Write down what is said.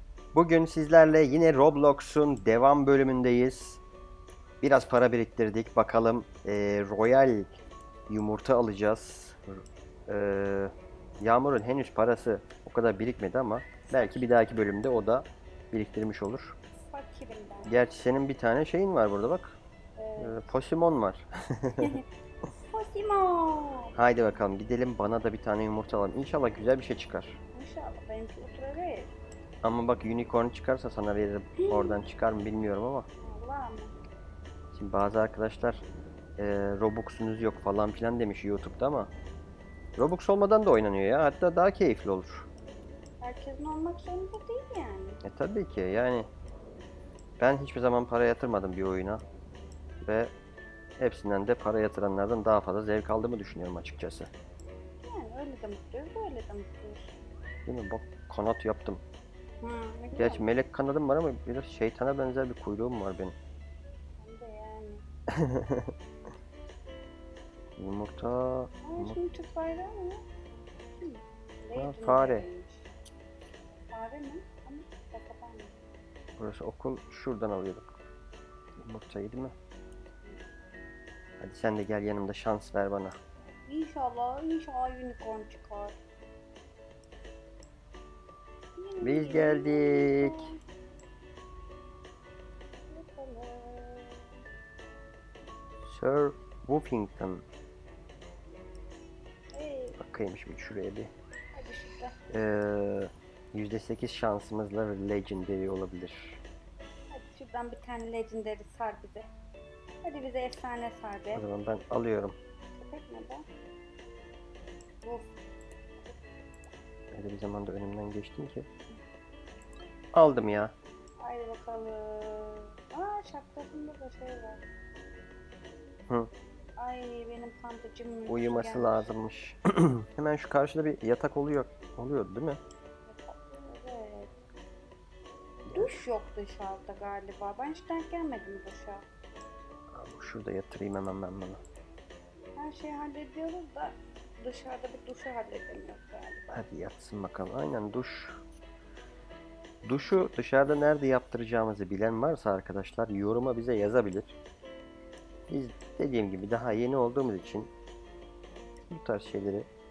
Bugün sizlerle yine Roblox'un devam bölümündeyiz. Biraz para biriktirdik. Bakalım eee, Royal yumurta alacağız. Eee, Yağmur'un henüz parası o kadar birikmedi ama belki bir dahaki bölümde o da biriktirmiş olur. Fakirim ben. Gerçi senin bir tane şeyin var burada bak. Ee, Eee, Posimon var. Posimo. Haydi bakalım gidelim bana da bir tane yumurta alalım. İnşallah güzel bir şey çıkar. İnşallah benimki rare. Ama bak unicorn çıkarsa sana veririm. Oradan çıkar mı bilmiyorum ama. Allah mı? Şimdi bazı arkadaşlar e, Robux'unuz yok falan filan demiş YouTube'da ama Robux olmadan da oynanıyor ya. Hatta daha keyifli olur. Herkesin olmak zorunda değil yani. E tabii ki yani ben hiçbir zaman para yatırmadım bir oyuna ve hepsinden de para yatıranlardan daha fazla zevk aldığımı düşünüyorum açıkçası. Yani öyle de mutluyuz, böyle de mutluyuz. Değil mi? Bak kanat yaptım. Ne güzel. Gerçi melek kanadım var ama biraz şeytana benzer bir kuyruğum var benim. Ben de yani. Yumurta, Aa, yumurta. şimdi Türk bayrağı mı? Hı. Legendary fare. Fare mi? Burası okul. Şuradan alıyorduk. Yumurtayı değil mi? Hadi sen de gel yanımda şans ver bana. İnşallah, inşallah unicorn çıkar. Biz geldik. Sir Woofington. Bakayım şimdi şuraya bir. hadi şurada. Ee, %8 şansımızla Legendary olabilir. Hadi şuradan bir tane legendary sar bize. Hadi bize efsane sar be. O zaman ben alıyorum. Köpek neden? Of. Öyle bir zamanda önümden geçtin ki. Aldım ya. Haydi bakalım. Aa şapkasında da şey var. Hı. Ay benim pandacım uykusu Uyuması gelmiş. lazımmış. Hemen şu karşıda bir yatak oluyor. Oluyordu değil mi? Duş yok dışarıda galiba. Ben hiç denk gelmedim duşa. Aa, Şurada yatırayım hemen ben bunu. Her şeyi hallediyoruz da dışarıda bir duşu halledemiyoruz galiba. Hadi yatsın bakalım. Aynen duş. Duşu dışarıda nerede yaptıracağımızı bilen varsa arkadaşlar yoruma bize yazabilir. Biz dediğim gibi daha yeni olduğumuz için bu tarz şeyleri